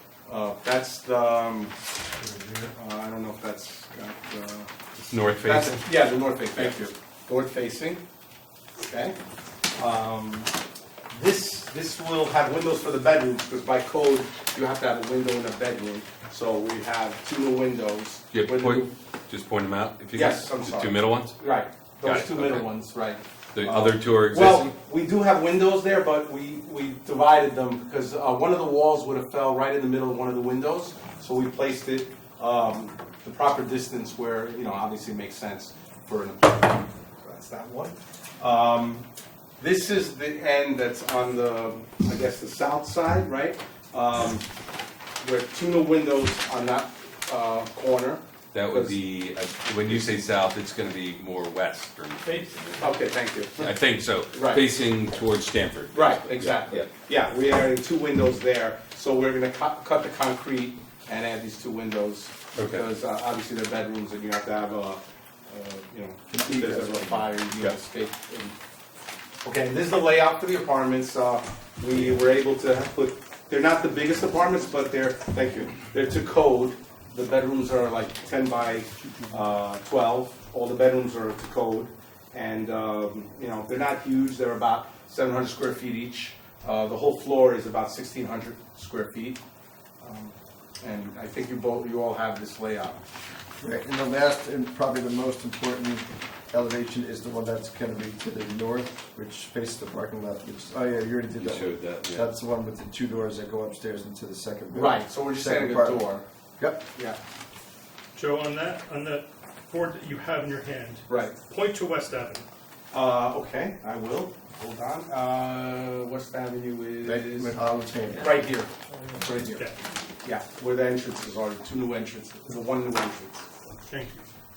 Uh, That's the, um, uh, I don't know if that's got, uh, North that's- facing. Yeah, the north facing, thank you. North facing, okay. Um, This, this will have windows for the bedrooms, because by code, you have to have a window in a bedroom. So we have two new windows. Yeah, with- point, just point them out. if you Yes, could. I'm The sorry. Two middle ones? Right, Got those it, two middle okay. ones, right. The Uh, other two are Well, existing? we do have windows there, but we, we divided them, because uh, one of the walls would have fell right in the middle of one of the windows. So we placed it um, the proper distance where, you know, obviously makes sense for an apartment. So That's that one. Um, This is the end that's on the, I guess, the south side, right? Um, Where two new windows on that uh, corner. That would be, uh, when you say south, it's gonna be more west or facing. Okay, thank you. I think so, Right. facing towards Stanford. Right, exactly. Yeah. Yeah, we are in two windows there, so we're gonna cut, cut the concrete and add these two windows. Okay. Because uh, obviously they're bedrooms and you have to have a, uh, you know, if there's ever a fire, you need to escape. and- Okay, and this is the layout for the apartments. Uh, we were able to have put, they're not the biggest apartments, but they're, thank you, they're to code. The bedrooms are like ten by, uh, twelve. All the bedrooms are to code. And, um, you know, they're not huge. They're about seven hundred square feet each. Uh, the whole floor is about sixteen hundred square feet. Um, And I think you both, you all have this layout. Right, and the last and probably the most important elevation is the one that's gonna be to the north, which faces the parking lot, which, oh yeah, you already did You that one. showed that, yeah. That's the one with the two doors that go upstairs into the second building. Right, so we're just Second adding a apartment. door. Yep, Yeah, Joe, on that, on that board that you have in your hand, right. point to West Avenue. Uh, okay, I will. Hold on. Uh, West Avenue right, is with Olive Chamber. right here. Right here. Yeah, Yeah, where the entrances are, the two new entrances, the one new entrance. thank you.